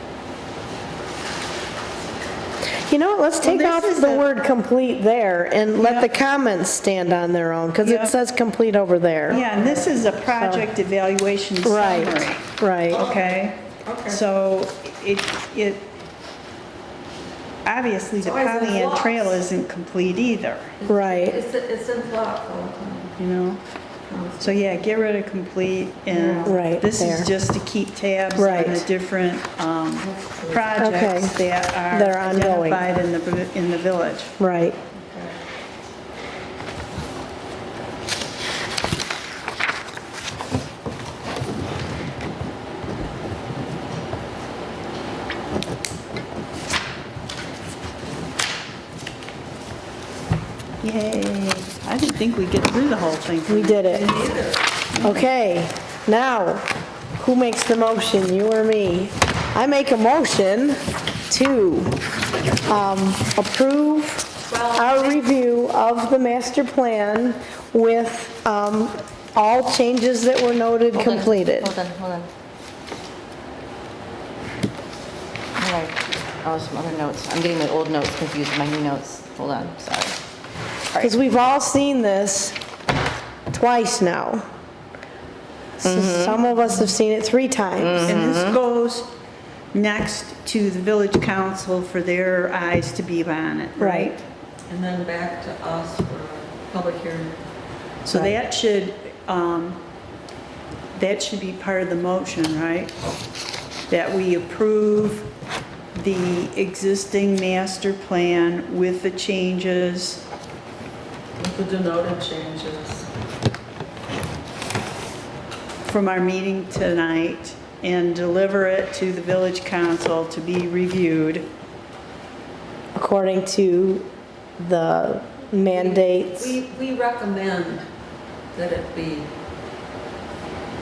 You know what, let's take this off is the a- word complete there and let Yeah. the comments stand on their own, because Yeah. it says complete over there. Yeah, and this is a project evaluation summary, Right, right. okay? Okay. So it, it, obviously the So is it Pollyant lots? Trail isn't complete either, Right. It's, it's in Oh, flop all the time. you know? So yeah, get rid of complete and. Yeah. Right, This there. is just to keep tabs on Right. the different um, Okay. projects that That are are ongoing. identified in the, vi- in the village. Right. Yay. I didn't think we'd get through the whole thing. We did it. Okay, now, who makes the motion, you or me? I make a motion to um, approve our review of the master plan with um, all changes that were noted Hold on, completed. Hold on, hold on. All right, oh, some other notes. I'm getting my old notes confused with my new notes. Hold on, sorry. Because we've all seen this twice now. So Some of us have seen it three times. And this goes next to the village council for their eyes to be on it, right? And then back to us for public hearing. So that should, um, that should be part of the motion, right? That we approve the existing master plan with the changes. With the denoted changes. from our meeting tonight and deliver it to the village council to be reviewed. according to the mandates. We, we recommend that it be,